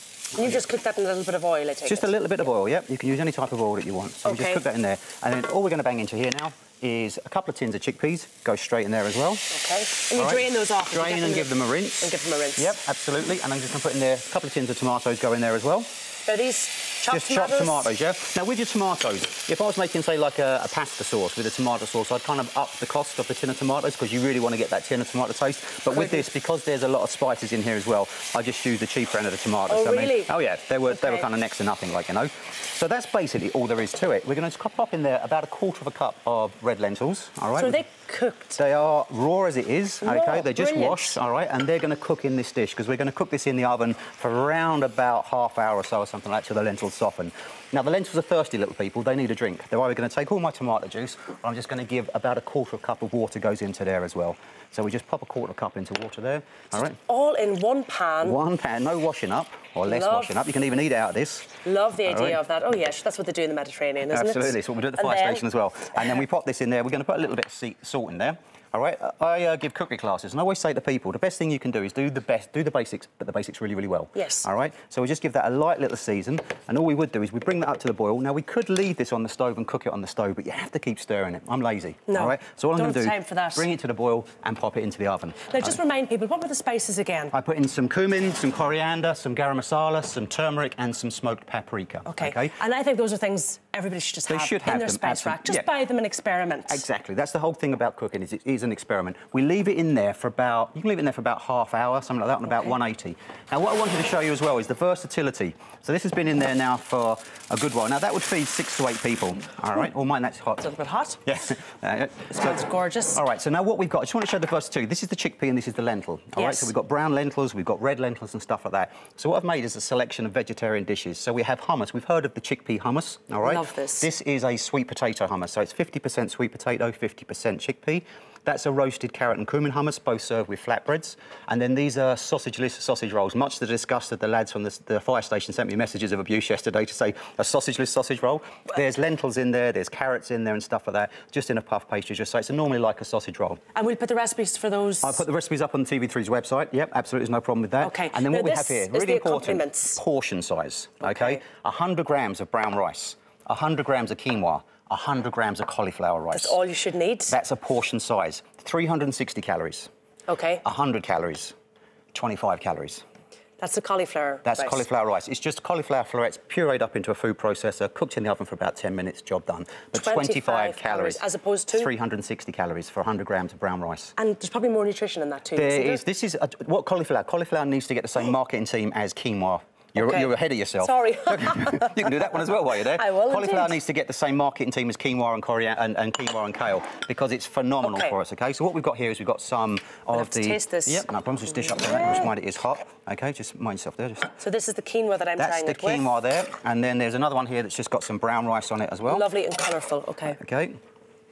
And you just cook that in a little bit of oil, I take Just it. a little bit of oil, yep. You can use any type of oil that you want. So we Okay. just cook that in there. And then all we're going to bang into here now is a couple of tins of chickpeas. Go straight in there as well. Okay. And you right. drain those off. Drain and give them a rinse. And give them a rinse. Yep, absolutely. And I'm just going to put in there a couple of tins of tomatoes go in there as well. Are these just chopped tomatoes, yeah? Now, with your tomatoes, if I was making, say, like a, a pasta sauce with a tomato sauce, I'd kind of up the cost of the tin of tomatoes because you really want to get that tin of tomato taste. But with this, because there's a lot of spices in here as well, I just use the cheaper end of the tomatoes. Oh, I mean- really? oh, yeah. They were, they were kind of next to nothing, like, you know. So that's basically all there is to it. We're going to pop up in there about a quarter of a cup of red lentils, all right? So are they cooked? They are raw as it is, Raw, okay? They're just brilliant. washed, all right? And they're going to cook in this dish because we're going to cook this in the oven for around about half hour or so or something like that till the lentils lentils soften. Now, the lentils are thirsty little people. They need a drink. They're either going to take all my tomato juice, or I'm just going to give about a quarter of a cup of water goes into there as well. So we just pop a quarter of a cup into water there. All right. All in one pan. One pan, no washing up, or less Love. washing up. You can even eat out of this. Love the idea right. of that. Oh, yes, that's what they do in the Mediterranean, isn't Absolutely, it? it's what we do at the And fire then- station as well. And then we pop this in there. We're going to put a little bit of salt in there. All right, I uh, give cookery classes, and I always say to people, the best thing you can do is do the best, do the basics, but the basics really, really well. Yes. All right. So we just give that a light little season, and all we would do is we bring that up to the boil. Now we could leave this on the stove and cook it on the stove, but you have to keep stirring it. I'm lazy. No, All right. So all I'm going to do, time for that. bring it to the boil and pop it into the oven. Now, just remind people, what were the spices again? I put in some cumin, some coriander, some garam masala, some turmeric, and some smoked paprika. Okay. Okay. And I think those are things everybody should just They have should in have their them, spice rack. Just Yeah. buy them and experiment. Exactly. That's the whole thing about cooking. Is it is an experiment. We leave it in there for about you can leave it in there for about half hour, something like that, on about Okay. 180. Now, what I wanted to show you as well is the versatility. So this has been in there now for a good while. Now that would feed six to eight people. All right. Oh, mine that's hot. It's a little bit hot. Yeah. Uh, It's gorgeous. all right, so now what we've got, I just want to show the versatility. This is the chickpea and this is the lentil. All right, Yes. so we've got brown lentils, we've got red lentils and stuff like that. So what I've made is a selection of vegetarian dishes. So we have hummus. We've heard of the chickpea hummus, all right? Love this. This is a sweet potato hummus. So it's 50% sweet potato, 50% chickpea. That's a roasted carrot and cumin hummus, both served with flatbreads. And then these are sausageless sausage rolls. Much to the disgust of the lads from the, the fire station sent me messages of abuse yesterday to say a sausageless sausage roll. There's lentils in there, there's carrots in there and stuff like that, just in a puff pastry, just so it's normally like a sausage roll. And we'll put the recipes for those. I'll put the recipes up on TV3's website. Yep, absolutely, there's no problem with that. Okay. And then Now what we have here, really important, portion size. Okay. Okay. 100 grams of brown rice, 100 grams of quinoa, 100 grams of cauliflower rice. That's all you should need. That's a portion size. 360 calories, okay. 100 calories, 25 calories. That's the cauliflower. That's rice. cauliflower rice. It's just cauliflower florets pureed up into a food processor, cooked in the oven for about 10 minutes, job done. But 25 calories, calories, as opposed to? 360 calories for 100 grams of brown rice. And there's probably more nutrition in that too. There is. This is a, what cauliflower. Cauliflower needs to get the same marketing team as quinoa. You're, Okay. you're ahead of yourself. Sorry. you can do that one as well while you're there. I will Cauliflower indeed. needs to get the same marketing team as quinoa and coriander and, and quinoa and kale because it's phenomenal Okay. for us. Okay. So what we've got here is we've got some of have to the. taste this. Yep. No problems. Just dish up there. Just mind it is hot. Okay. Just mind yourself there. Just. So this is the quinoa that I'm That's trying the it with. quinoa there, and then there's another one here that's just got some brown rice on it as well. Lovely and colourful. Okay. Okay.